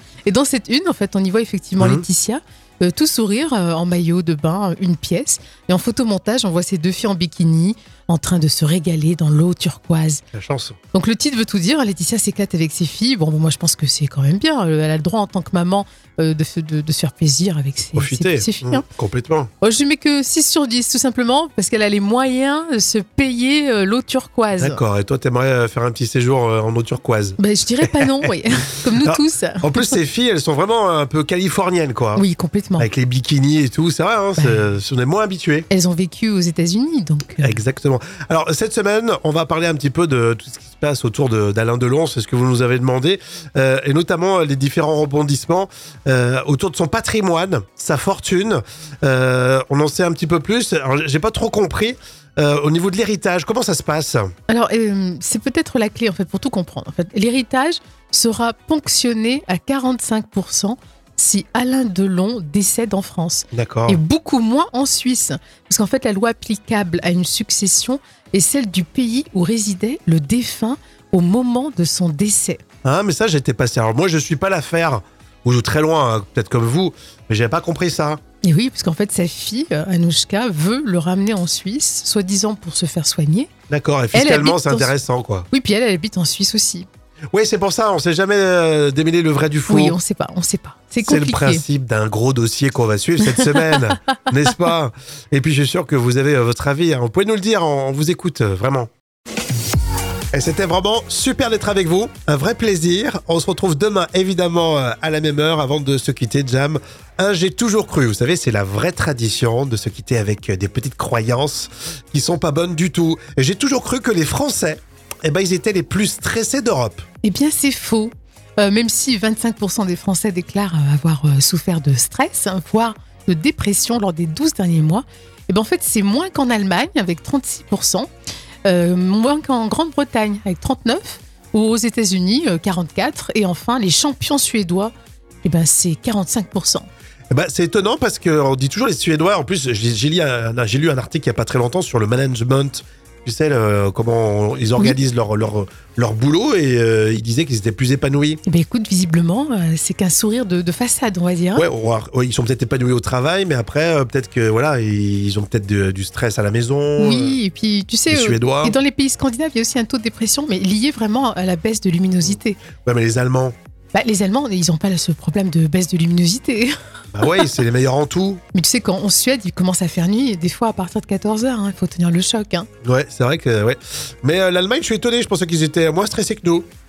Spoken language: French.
Et dans cette une, en fait, on y voit effectivement Mhm. Laetitia euh, tout sourire, euh, en maillot de bain, une pièce. Et en photomontage, on voit ces deux filles en bikini, en train de se régaler dans l'eau turquoise. La chanson. Donc le titre veut tout dire, Laetitia s'éclate avec ses filles. Bon, bon, moi je pense que c'est quand même bien, Euh, elle a le droit en tant que maman euh, de, se- de- de se faire plaisir avec ses, Profitez. ses- ses filles. Mmh, hein. complètement. Oh, je mets que 6 sur 10 tout simplement, parce qu'elle a les moyens de se payer euh, l'eau turquoise. D'accord. Et toi, t'aimerais euh, faire un petit séjour euh, en eau turquoise. Ben, je dirais pas non, oui. comme nous Non. tous. En plus, ces filles, elles sont vraiment un peu californiennes, quoi. Oui, complètement. Avec les bikinis et tout, c'est vrai, hein, c'est- on est moins habitué. Elles ont vécu aux États-Unis, donc. euh, Exactement. Alors, cette semaine, on va parler un petit peu de tout ce qui se passe autour de- d'Alain Delon, c'est ce que vous nous avez demandé, euh, et notamment euh, les différents rebondissements euh, autour de son patrimoine, sa fortune. Euh, on en sait un petit peu plus. Alors, j'ai- j'ai pas trop compris euh, au niveau de l'héritage, comment ça se passe Alors, euh, c'est peut-être la clé, en fait, pour tout comprendre. En fait, l'héritage sera ponctionné à 45% si Alain Delon décède en France. D'accord. et beaucoup moins en Suisse. Parce qu'en fait, la loi applicable à une succession est celle du pays où résidait le défunt au moment de son décès. Hein, mais ça, j'étais passé. Alors, moi, je suis pas l'affaire, ou de très loin, hein, peut-être comme vous, mais j'avais pas compris ça. Et oui, parce qu'en fait, sa fille, euh, Anouchka, veut le ramener en Suisse, soi-disant pour se faire soigner. D'accord, et Elle fiscalement, habite c'est dans- intéressant, quoi. Oui, puis elle, elle habite en Suisse aussi. Oui, c'est pour ça, on sait jamais euh, démêler le vrai du faux. Oui, on sait pas, on sait pas. C'est C'est le compliqué. principe d'un gros dossier qu'on va suivre cette semaine, n'est-ce pas Et puis je suis sûr que vous avez euh, votre avis. hein. Vous pouvez nous le dire, on on vous écoute, euh, vraiment. Et c'était vraiment super d'être avec vous, un vrai plaisir. On se retrouve demain évidemment euh, à la même heure avant de se quitter, Jam. Un, j'ai toujours cru, vous savez, c'est la vraie tradition de se quitter avec euh, des petites croyances qui sont pas bonnes du tout. Et j'ai toujours cru que les Français, eh ben, ils étaient les plus stressés d'Europe. Eh bien, c'est faux. Euh, même si 25% des Français déclarent euh, avoir euh, souffert de stress, hein, voire de dépression lors des 12 derniers mois, eh ben, en fait, c'est moins qu'en Allemagne, avec 36%, euh, moins qu'en Grande-Bretagne, avec 39%, ou aux États-Unis, euh, 44%, et enfin, les champions suédois, eh ben, c'est 45%. Eh ben, c'est étonnant parce qu'on dit toujours les Suédois. En plus, j'ai j'ai lu, un- j'ai lu un article il n'y a pas très longtemps sur le management. Tu sais, le- comment on- ils organisent leur, leur, leur boulot et euh, ils disaient qu'ils étaient plus épanouis. Eh ben, écoute, visiblement, euh, c'est qu'un sourire de, de façade, on va dire. hein. Ouais, ou alors, ouais, ils sont peut-être épanouis au travail, mais après, euh, peut-être que voilà, ils ont peut-être de- du stress à la maison. Oui, et puis tu euh, sais, les euh, Suédois. et dans les pays scandinaves, il y a aussi un taux de dépression, mais lié vraiment à la baisse de luminosité. Ouais, mais les Allemands, Bah, les Allemands, ils n'ont pas ce problème de baisse de luminosité. bah ouais, c'est les meilleurs en tout. Mais tu sais, quand en Suède, il commence à faire nuit, et des fois à partir de 14h, il faut tenir le choc. hein. Ouais, c'est vrai que ouais. Mais euh, l'Allemagne, je suis étonné. Je pensais qu'ils étaient moins stressés que nous.